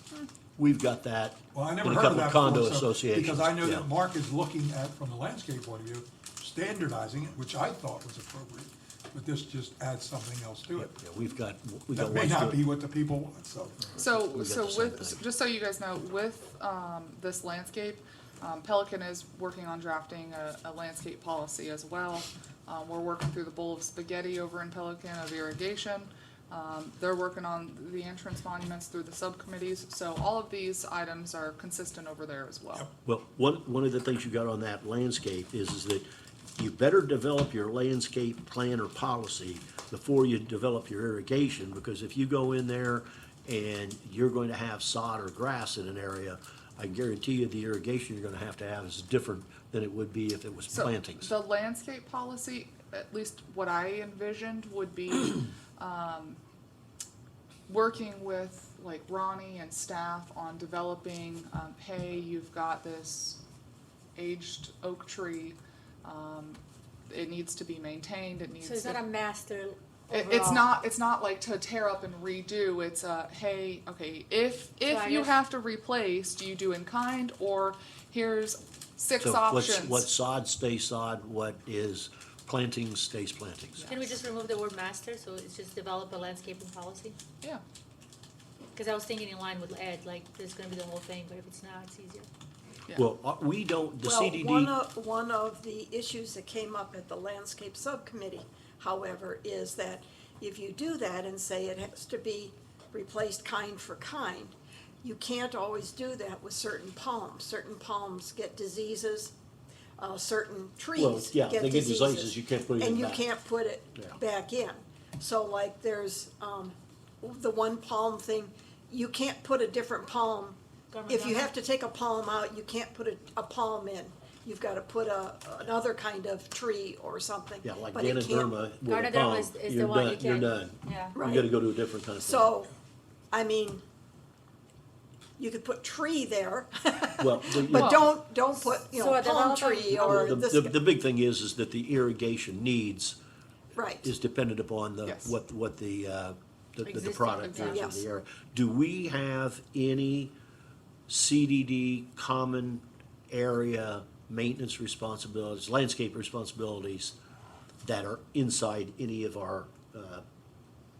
We've got that Well, I in a never heard of couple that of condo before, so- associations. Because I know yeah. that Mark is looking at, from the landscape point of view, standardizing it, which I thought was appropriate, but this just adds something else to it. Yeah, we've got, we've got That may one not good- be what the people want, so. We So, got so the same with, thing. just so you guys know, with, um, this landscape, um, Pelican is working on drafting a, a landscape policy as well. Um, we're working through the bowl of spaghetti over in Pelican of irrigation. Um, they're working on the entrance monuments through the subcommittees, so all of these items are consistent over there as well. Well, one, one of the things you got on that landscape is, is that you better develop your landscape plan or policy before you develop your irrigation, because if you go in there and you're going to have sod or grass in an area, I guarantee you the irrigation you're gonna have to have is different than it would be if it was So plantings. The landscape policy, at least what I envisioned, would be, um, working with like Ronnie and staff on developing, um, hey, you've got this aged oak tree, um, it needs to be maintained, it needs So it's to- not a master it- overall. it's not, it's not like to tear up and redo, it's a, hey, okay, if, I if you guess- have to replace, do you do in kind, or here's six So what's- options? What sod stays sod, what is plantings stays plantings. Can we just remove the word master, so it's just develop a landscaping policy? Yeah. Because I was thinking in line with Ed, like, there's gonna be the whole thing, but if it's not, it's easier. Yeah. Well, uh, we don't, the well, one CDD, of, one of the issues that came up at the landscape subcommittee, however, is that if you do that and say it has to be replaced kind for kind, you can't always do that with certain palms. Certain palms get diseases, uh, certain trees yeah, get they get diseases. diseases, you can't put it in And you back. can't put it Yeah. back in. So like, there's, um, the one palm thing, you can't put a different palm. If you have to take a palm out, you can't put a, a palm in. You've gotta put a, another kind of tree or something. yeah, like but it can't- Ganoderma with a Ganoderma palm, is- is the you're one you done, you're can't- done. Yeah. You gotta go to a different kind of. plant. So, I mean, you could put tree there, Well, the- but the- don't, don't put, you So know, a palm developer- tree or the, this, the, the big thing is, is that the irrigation needs right. is dependent upon the, Yes. what, what the, uh, the, the Existing, product is in exactly. the area. Do we have any CDD common area maintenance responsibilities, landscape responsibilities that are inside any of our, uh,